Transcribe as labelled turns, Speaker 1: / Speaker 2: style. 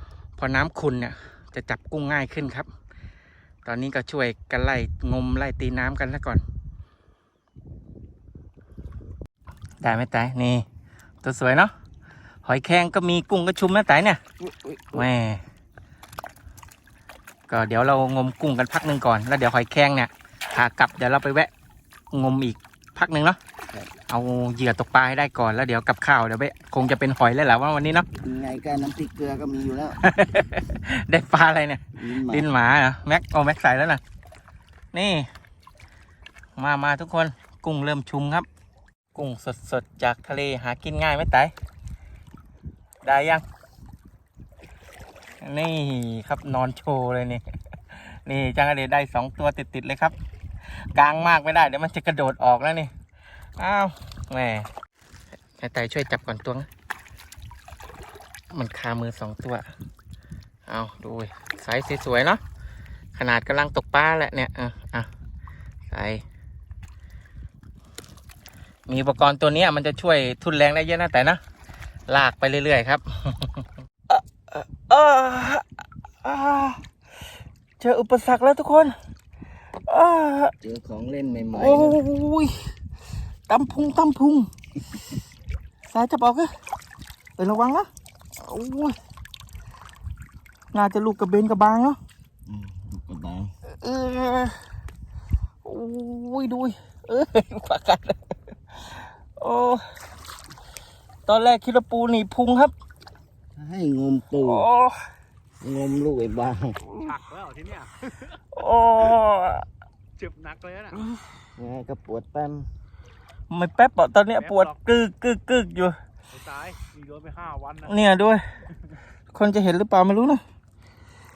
Speaker 1: พอน้ำขุนเนี่ย จะจับกุ้งง่ายขึ้นครับ ตอนนี้ก็ช่วยกันไล่งมไล่ตีน้ำกันซะก่อนได้ไหมไตนี่ ตัวสวยเนาะหอยแครงก็มีกุ้งก็ชุมนะไตเนี่ย
Speaker 2: อุ๊ยอุ๊ย
Speaker 1: แหม่ ก็เดี๋ยวเรางมกุ้งกันพักหนึ่งก่อน แล้วเดี๋ยวหอยแครงเนี่ยขากลับเดี๋ยวเราไปแวะงมอีกพักหนึ่งเนาะเอาเหยื่อตกปลาให้ได้ก่อนแล้วเดี๋ยวกับข้าวเดี๋ยวไปคงจะเป็นหอยแล้วแหละว่าวันนี้เนาะ
Speaker 2: ยังไงก็น้ำพริกเกลือก็มีอยู่แล้ว
Speaker 1: ได้ปลาอะไรเนี่ย
Speaker 2: ลิ้นหมา
Speaker 1: ลิ้นหมาเหรอแม็กเอาแม็กใส่แล้วนะนี่ มามาทุกคนกุ้งเริ่มชุมครับ กุ้งสดสดๆจากทะเลหากินง่ายไหมไตได้ยัง นี่ครับนอนโชว์เลยนี่ นี่จังอเดได้สองตัวติดๆเลยครับ กลางมากไม่ได้เดี๋ยวมันจะกระโดดออกแล้วนี่อ้าวแหมให้ไตช่วยจับก่อนตัวนะมันคามือสองตัว เอาดูไซส์สวยๆเนาะขนาดกำลังตกปลาแหละเนี่ยอะอะใส่มีอุปกรณ์ตัวนี้มันจะช่วยทุนแรงได้เยอะนะแต่นะ ลากไปเรื่อยๆครับ เอ่อเอ่ออ่าเจออุปสรรคแล้วทุกคนอ่า
Speaker 2: เจอของเล่นใหม่
Speaker 1: โอ้ยตำพุงตำพุง สายจับออกเอ้ยเอ้ยระวังนะโอ้ยน่าจะลูกกระเบนกระบางเนาะ
Speaker 2: อืมลูกกระบาง
Speaker 1: เออโอ้ยดูดิเออขวากันโอ้ตอนแรกคิดว่าปูหนีพุงครับ
Speaker 2: ให้งมปู
Speaker 1: โอ้
Speaker 2: งมลูกไอ้บาง
Speaker 3: หักแล้วทีเนี้ย
Speaker 1: โอ้
Speaker 3: เจ็บหนักเลยนะ
Speaker 2: ไงก็ปวดแป้ม
Speaker 1: ไม่แป๊บอะตอนเนี้ยปวดกึกกึกกึกอยู่
Speaker 3: ไอ้ตายมีโดนไปห้าวันนะ
Speaker 1: เนี่ยด้วย คนจะเห็นหรือเปล่าไม่รู้นะ